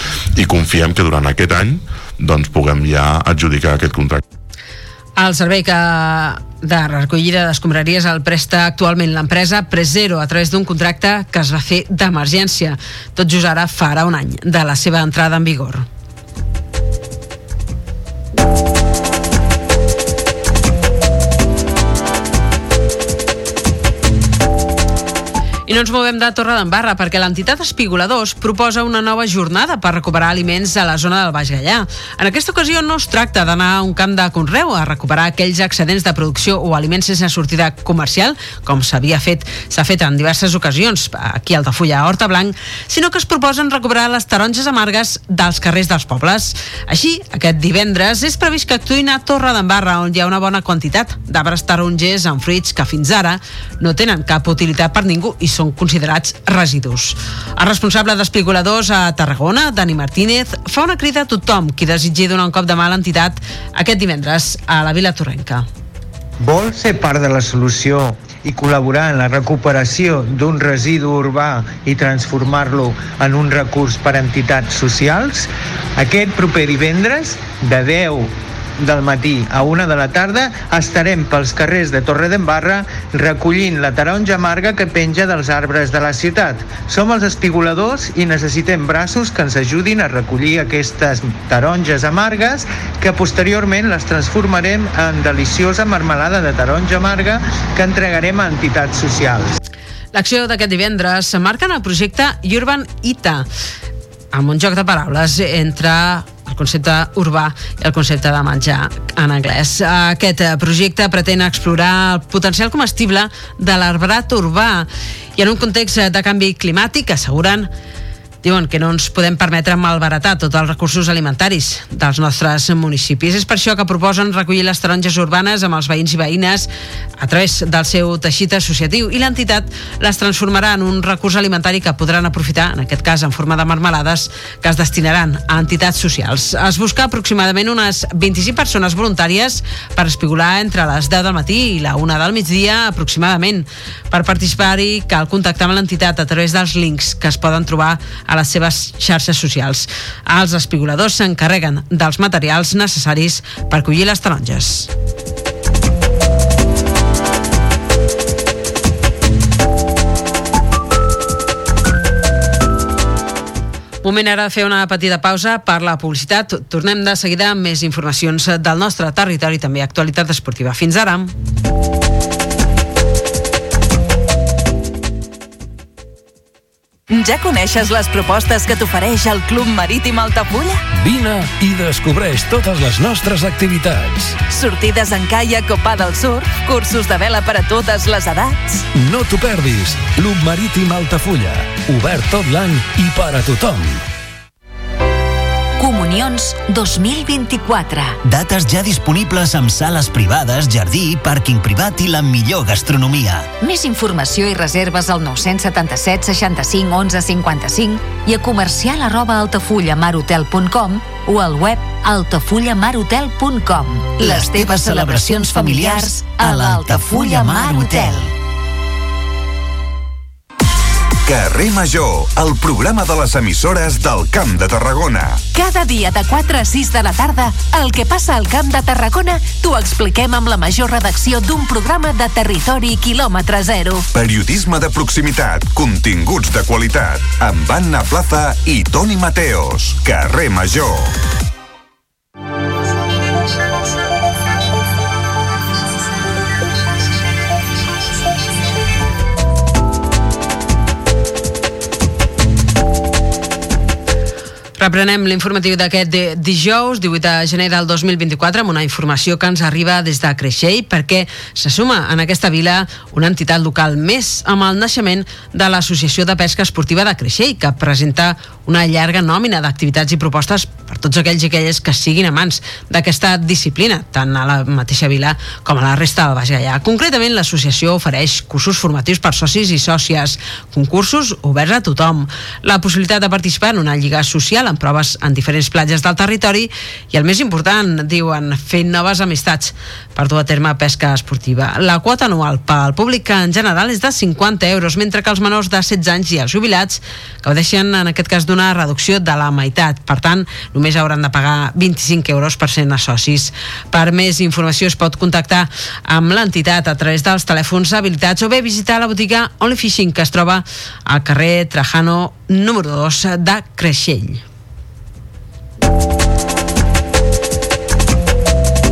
i confiem que durant aquest any doncs puguem ja adjudicar aquest contracte. El servei que de recollida d'escombraries el presta actualment l'empresa Presero a través d'un contracte que es va fer d'emergència. Tot just ara farà un any de la seva entrada en vigor. I no ens movem de Torre d'Embarra perquè l'entitat Espigoladors proposa una nova jornada per recuperar aliments a la zona del Baix Gallà. En aquesta ocasió no es tracta d'anar a un camp de conreu a recuperar aquells excedents de producció o aliments sense sortida comercial, com s'havia fet, s'ha fet en diverses ocasions aquí a Altafulla, a Horta Blanc, sinó que es proposen recuperar les taronges amargues dels carrers dels pobles. Així, aquest divendres és previst que actuïn a Torre d'Embarra, on hi ha una bona quantitat d'arbres tarongers amb fruits que fins ara no tenen cap utilitat per ningú i són considerats residus. El responsable d'Espigoladors a Tarragona, Dani Martínez, fa una crida a tothom qui desitgi donar un cop de mà a l'entitat aquest divendres a la Vila Torrenca. Vol ser part de la solució i col·laborar en la recuperació d'un residu urbà i transformar-lo en un recurs per a entitats socials? Aquest proper divendres, de 10 del matí a una de la tarda estarem pels carrers de Torre d'Embarra recollint la taronja amarga que penja dels arbres de la ciutat. Som els espigoladors i necessitem braços que ens ajudin a recollir aquestes taronges amargues que posteriorment les transformarem en deliciosa marmelada de taronja amarga que entregarem a entitats socials. L'acció d'aquest divendres s'emmarca en el projecte Urban ITA, amb un joc de paraules entre concepte urbà i el concepte de menjar en anglès. Aquest projecte pretén explorar el potencial comestible de l'arbrat urbà i en un context de canvi climàtic asseguren Diuen que no ens podem permetre malbaratar tots els recursos alimentaris dels nostres municipis. És per això que proposen recollir les taronges urbanes amb els veïns i veïnes a través del seu teixit associatiu i l'entitat les transformarà en un recurs alimentari que podran aprofitar, en aquest cas en forma de marmelades, que es destinaran a entitats socials. Es busca aproximadament unes 25 persones voluntàries per espigolar entre les 10 del matí i la 1 del migdia aproximadament. Per participar-hi cal contactar amb l'entitat a través dels links que es poden trobar a les seves xarxes socials. Els espigoladors s'encarreguen dels materials necessaris per collir les taronges. Moment ara de fer una petita pausa per la publicitat. Tornem de seguida amb més informacions del nostre territori i també actualitat esportiva. Fins ara. Ja coneixes les propostes que t'ofereix el Club Marítim Altafulla? Vine i descobreix totes les nostres activitats. Sortides en caia, copà del surf, cursos de vela per a totes les edats. No t'ho perdis. Club Marítim Altafulla. Obert tot l'any i per a tothom. Comunions 2024. Dates ja disponibles amb sales privades, jardí, pàrquing privat i la millor gastronomia. Més informació i reserves al 977 65 11 55 i a comercial arroba altafullamarotel.com o al web altafullamarotel.com. Les teves celebracions familiars a l'Altafulla Mar Hotel. Carrer Major, el programa de les emissores del Camp de Tarragona. Cada dia de 4 a 6 de la tarda, el que passa al Camp de Tarragona t'ho expliquem amb la major redacció d'un programa de territori quilòmetre zero. Periodisme de proximitat, continguts de qualitat, amb Anna Plaza i Toni Mateos. Carrer Major. Reprenem l'informatiu d'aquest di- dijous, 18 de gener del 2024, amb una informació que ens arriba des de Creixell, perquè se suma en aquesta vila una entitat local més amb el naixement de l'Associació de Pesca Esportiva de Creixell, que presenta una llarga nòmina d'activitats i propostes per tots aquells i aquelles que siguin amants d'aquesta disciplina, tant a la mateixa vila com a la resta del Baix Gaià. Concretament, l'associació ofereix cursos formatius per socis i sòcies, concursos oberts a tothom, la possibilitat de participar en una lliga social amb proves en diferents platges del territori i el més important, diuen, fer noves amistats per dur a terme pesca esportiva. La quota anual pel públic en general és de 50 euros, mentre que els menors de 16 anys i els jubilats gaudeixen en aquest cas d'una reducció de la meitat. Per tant, només hauran de pagar 25 euros per ser socis. Per més informació es pot contactar amb l'entitat a través dels telèfons habilitats o bé visitar la botiga Only Fishing que es troba al carrer Trajano número 2 de Creixell.